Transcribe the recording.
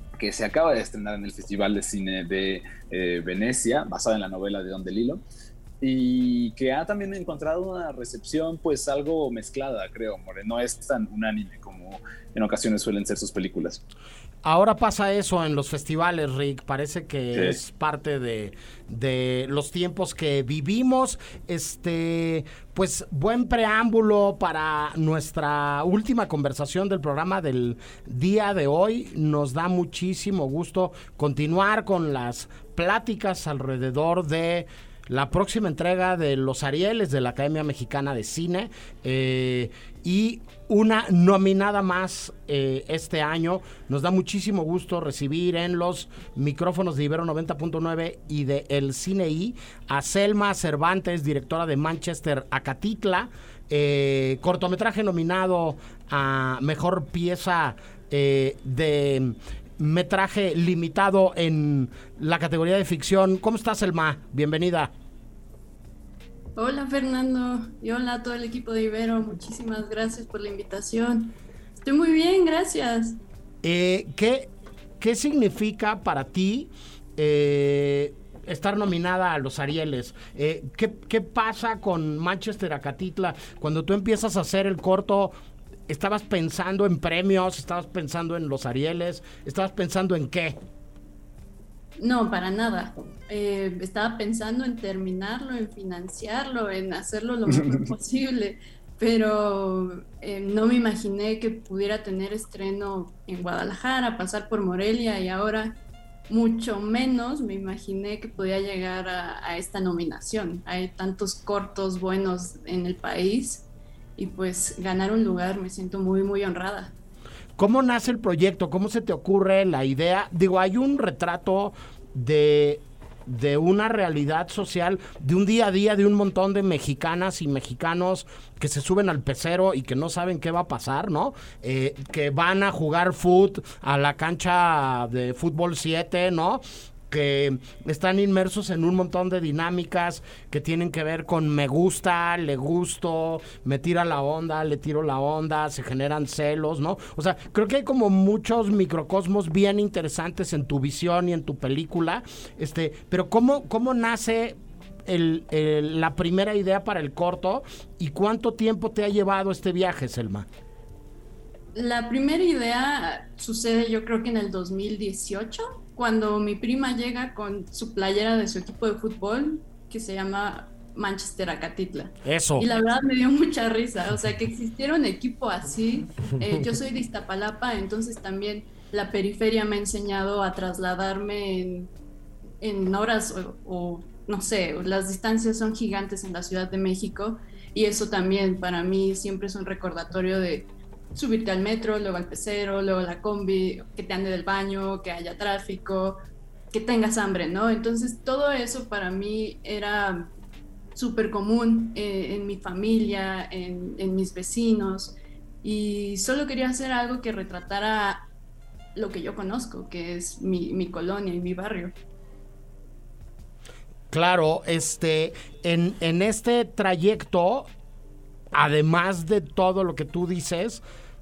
que se acaba de estrenar en el Festival de Cine de Venecia, basada en la novela de Don DeLillo y que ha también encontrado una recepción pues algo mezclada, creo, More. No es tan unánime como en ocasiones suelen ser sus películas. Ahora pasa eso en los festivales, Rick. Parece que es parte de, de, los tiempos que vivimos. Este, pues buen preámbulo para nuestra última conversación del programa del día de hoy. Nos da muchísimo gusto continuar con las pláticas alrededor de la próxima entrega de los Arieles de la Academia Mexicana de Cine eh, y una nominada más eh, este año. Nos da muchísimo gusto recibir en los micrófonos de Ibero 90.9 y de El Cine I a Selma Cervantes, directora de Manchester Acatitla, eh, cortometraje nominado a Mejor Pieza de metraje limitado en la categoría de ficción. ¿Cómo estás, Selma? Bienvenida. Hola Fernando y hola a todo el equipo de Ibero, muchísimas gracias por la invitación. Estoy muy bien, gracias. Eh, ¿qué, ¿Qué significa para ti eh, estar nominada a los Arieles? Eh, ¿qué, ¿Qué pasa con Manchester Acatitla cuando tú empiezas a hacer el corto? ¿Estabas pensando en premios? ¿Estabas pensando en los Arieles? ¿Estabas pensando en qué? No, para nada. Eh, estaba pensando en terminarlo, en financiarlo, en hacerlo lo mejor posible, pero eh, no me imaginé que pudiera tener estreno en Guadalajara, pasar por Morelia y ahora mucho menos me imaginé que podía llegar a, a esta nominación. Hay tantos cortos buenos en el país y pues ganar un lugar me siento muy, muy honrada. ¿Cómo nace el proyecto? ¿Cómo se te ocurre la idea? Digo, hay un retrato de de una realidad social, de un día a día de un montón de mexicanas y mexicanos que se suben al pecero y que no saben qué va a pasar, ¿no? Eh, que van a jugar foot a la cancha de fútbol 7, ¿no? Que están inmersos en un montón de dinámicas que tienen que ver con me gusta, le gusto, me tira la onda, le tiro la onda, se generan celos, ¿no? O sea, creo que hay como muchos microcosmos bien interesantes en tu visión y en tu película, este, pero ¿cómo, cómo nace la primera idea para el corto y cuánto tiempo te ha llevado este viaje, Selma? La primera idea sucede yo creo que en el 2018 cuando mi prima llega con su playera de su equipo de fútbol, que se llama Manchester Acatitla. Eso. Y la verdad me dio mucha risa, o sea, que existiera un equipo así. Eh, yo soy de Iztapalapa, entonces también la periferia me ha enseñado a trasladarme en, horas o, no sé, las distancias son gigantes en la Ciudad de México y eso también para mí siempre es un recordatorio de subirte al metro, luego al pecero, luego la combi, que te ande del baño, que haya tráfico, que tengas hambre, ¿no? Entonces todo eso para mí era súper común eh, en mi familia, en, mis vecinos, y solo quería hacer algo que retratara lo que yo conozco, que es mi, mi colonia y mi barrio. Claro, este, en, en este trayecto, además de todo lo que tú dices,